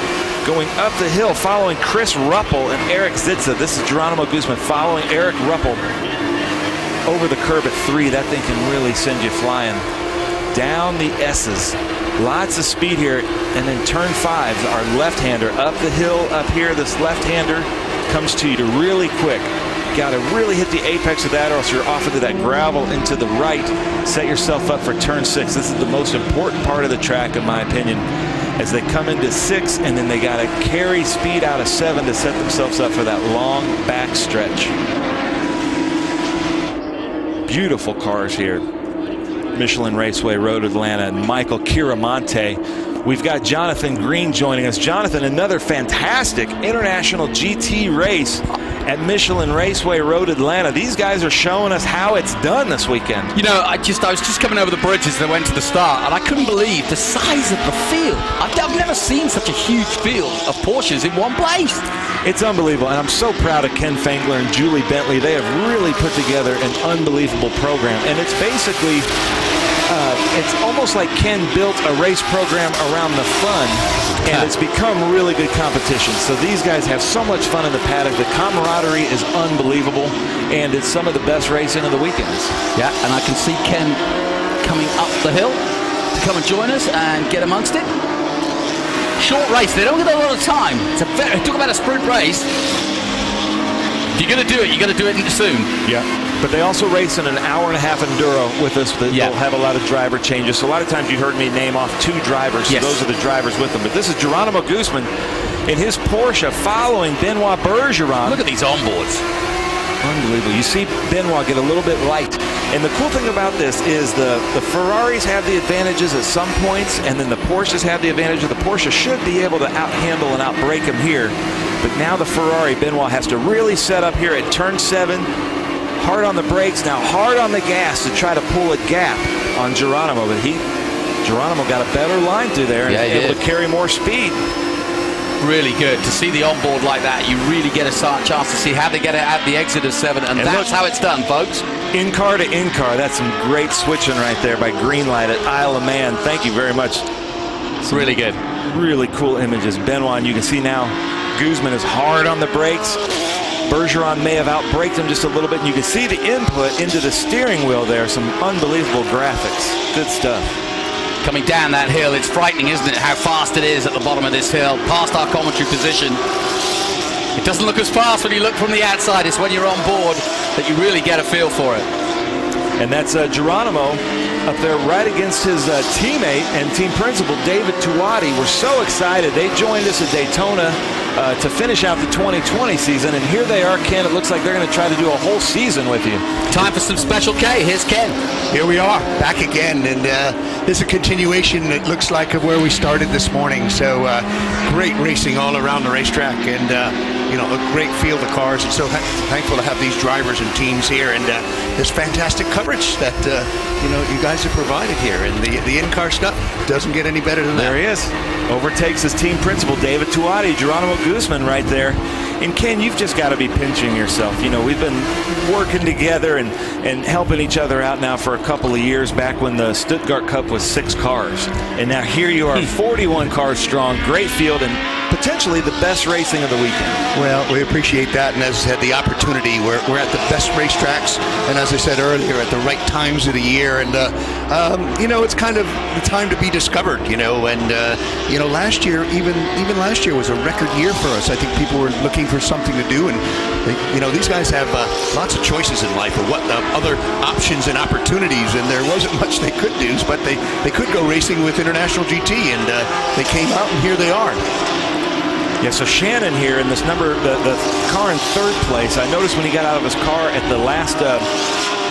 going up the hill following Chris Ruppel and Eric Zitza. This is Geronimo Guzman following Eric Ruppel over the curb at three. That thing can really send you flying down the S's. Lots of speed here. And then turn five, our left-hander up the hill up here. This left-hander comes to you really quick. Got to really hit the apex of that or else you're off into that gravel into the right. Set yourself up for turn six. This is the most important part of the track, in my opinion, as they come into six and then they got to carry speed out of seven to set themselves up for that long back stretch. Beautiful cars here. Michelin Raceway Road Atlanta and Michael Chiramonte. We've got Jonathan Green joining us. Jonathan, another fantastic international GT race at Michelin Raceway Road Atlanta. These guys are showing us how it's done this weekend. You know, I just I was just coming over the bridges and I went to the start, and I couldn't believe the size of the field. I've, I've never seen such a huge field of Porsches in one place. It's unbelievable, and I'm so proud of Ken Fangler and Julie Bentley. They have really put together an unbelievable program, and it's basically uh, it's almost like Ken built a race program around the fun, and it's become really good competition. So these guys have so much fun in the paddock. The camaraderie is unbelievable, and it's some of the best racing of the weekends. Yeah, and I can see Ken coming up the hill to come and join us and get amongst it. Short race. They don't get a lot of time. It's a very, talk about a sprint race. If you're going to do it, you're going to do it soon. Yeah. But they also race in an hour and a half enduro with us that yeah. will have a lot of driver changes. So a lot of times you heard me name off two drivers. Yes. So those are the drivers with them. But this is Geronimo Guzman in his Porsche following Benoit Bergeron. Look at these onboards. Unbelievable. You see Benoit get a little bit light. And the cool thing about this is the, the Ferraris have the advantages at some points, and then the Porsches have the advantage of the Porsche should be able to out-handle and outbrake him here. But now the Ferrari, Benoit has to really set up here at turn seven, hard on the brakes, now hard on the gas to try to pull a gap on on Geronimo, but he Geronimo got a better line through there and Yeah, able did. to carry more speed. Really good to see the onboard like that. You really get a chance to see how they get it at the exit of seven, and, And that's look- how it's done, folks. In car to in car. That's some great switching right there by Greenlight at Isle of Man. Thank you very much. It's really good. Really cool images. Benoit, you can see now Guzman is hard on the brakes. Bergeron may have outbraked him just a little bit. And you can see the input into the steering wheel there. Some unbelievable graphics. Good stuff. Coming down that hill, it's frightening, isn't it? How fast it is at the bottom of this hill, past our commentary position. It doesn't look as fast when you look from the outside. It's when you're on board that you really get a feel for it. And that's uh, Geronimo up there right against his uh, teammate and team principal, David Tuati. We're so excited. They joined us at Daytona uh, to finish out the 2020 season. And here they are, Ken. It looks like they're going to try to do a whole season with you. Time for some special K. Here's Ken. Here we are, back again, and uh, this is a continuation, it looks like, of where we started this morning. So uh, great racing all around the racetrack, and uh, you know, a great field of cars. And so ha- thankful to have these drivers and teams here, and uh, this fantastic coverage that uh, you know you guys have provided here. And the the in-car stuff doesn't get any better than that. There he is. Overtakes his team principal, David Tuati, Geronimo Guzman right there. And Ken, you've just got to be pinching yourself. You know, we've been working together and, and helping each other out now for a couple of years back when the Stuttgart Cup was six cars. And now here you are, 41 cars strong, great field, and potentially the best racing of the weekend. Well, we appreciate that, and as I said, the opportunity. We're, we're at the best racetracks, and as I said earlier, at the right times of the year. And uh, um, you know, it's kind of the time to be discovered. You know, and uh, you know, last year, even even last year was a record year for us. I think people were looking for something to do, and you know, these guys have uh, lots of choices in life of what the other options and opportunities, and there wasn't much they could do, but they they could go racing with International GT, and uh, they came out, and here they are. Yeah, so Shannon here in this number, the, the car in third place. I noticed when he got out of his car at the last uh,